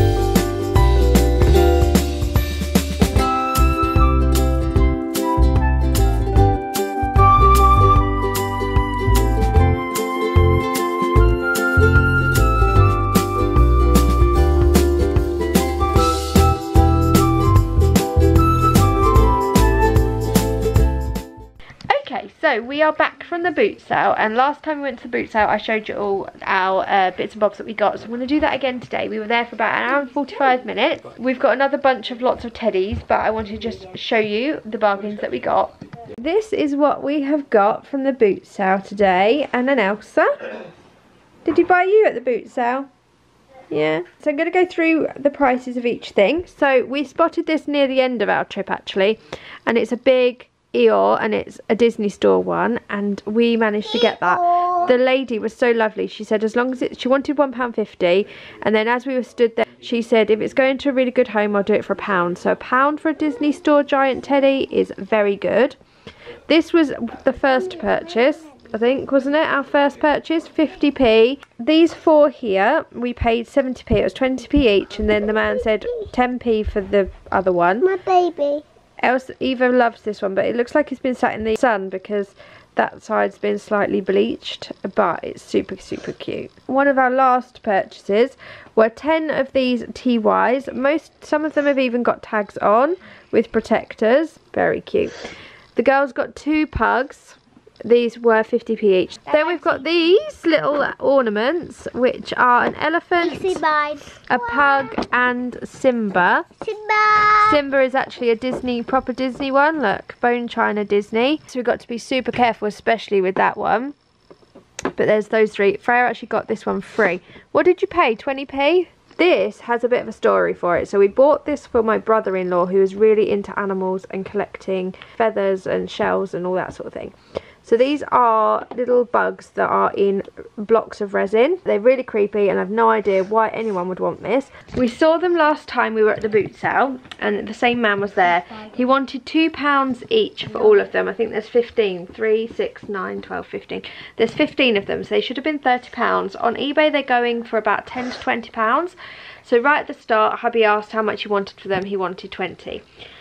We are back from the boot sale, and last time we went to the boot sale, I showed you all our uh, bits and bobs that we got. So I'm going to do that again today. We were there for about an hour and 45 minutes. We've got another bunch of lots of teddies, but I want to just show you the bargains that we got. This is what we have got from the boot sale today, and an Elsa. Did he buy you at the boot sale? Yeah. So I'm going to go through the prices of each thing. So we spotted this near the end of our trip actually, and it's a big Eeyore and it's a Disney store one and we managed to get that. The lady was so lovely. She said as long as it she wanted £1.50 and then as we were stood there she said if it's going to a really good home I'll do it for a pound. So a pound for a Disney store giant teddy is very good. This was the first purchase. I think, wasn't it? Our first purchase, 50p. These four here, we paid 70p. It was 20p each, and then the man said 10p for the other one. My baby. Else, Eva loves this one, but it looks like it's been sat in the sun because that side's been slightly bleached, but it's super, super cute. One of our last purchases were 10 of these TYs. Most, some of them have even got tags on with protectors. Very cute. The girls got two pugs. These were 50p each. Then we've got these little ornaments, which are an elephant, a pug, and Simba. Simba. Simba is actually a Disney, proper Disney one. Look, bone china Disney. So we've got to be super careful, especially with that one. But there's those three. Freya actually got this one free. What did you pay? 20p? This has a bit of a story for it. So we bought this for my brother-in-law who is really into animals and collecting feathers and shells and all that sort of thing. So these are little bugs that are in blocks of resin. They're really creepy and I've no idea why anyone would want this. We saw them last time we were at the boot sale and the same man was there. He wanted £2 each for all of them. I think there's 15. 3, 6, 9, 12, 15. There's 15 of them so they should have been £30. On eBay they're going for about 10 to £20. So right at the start hubby asked how much he wanted for them. He wanted 20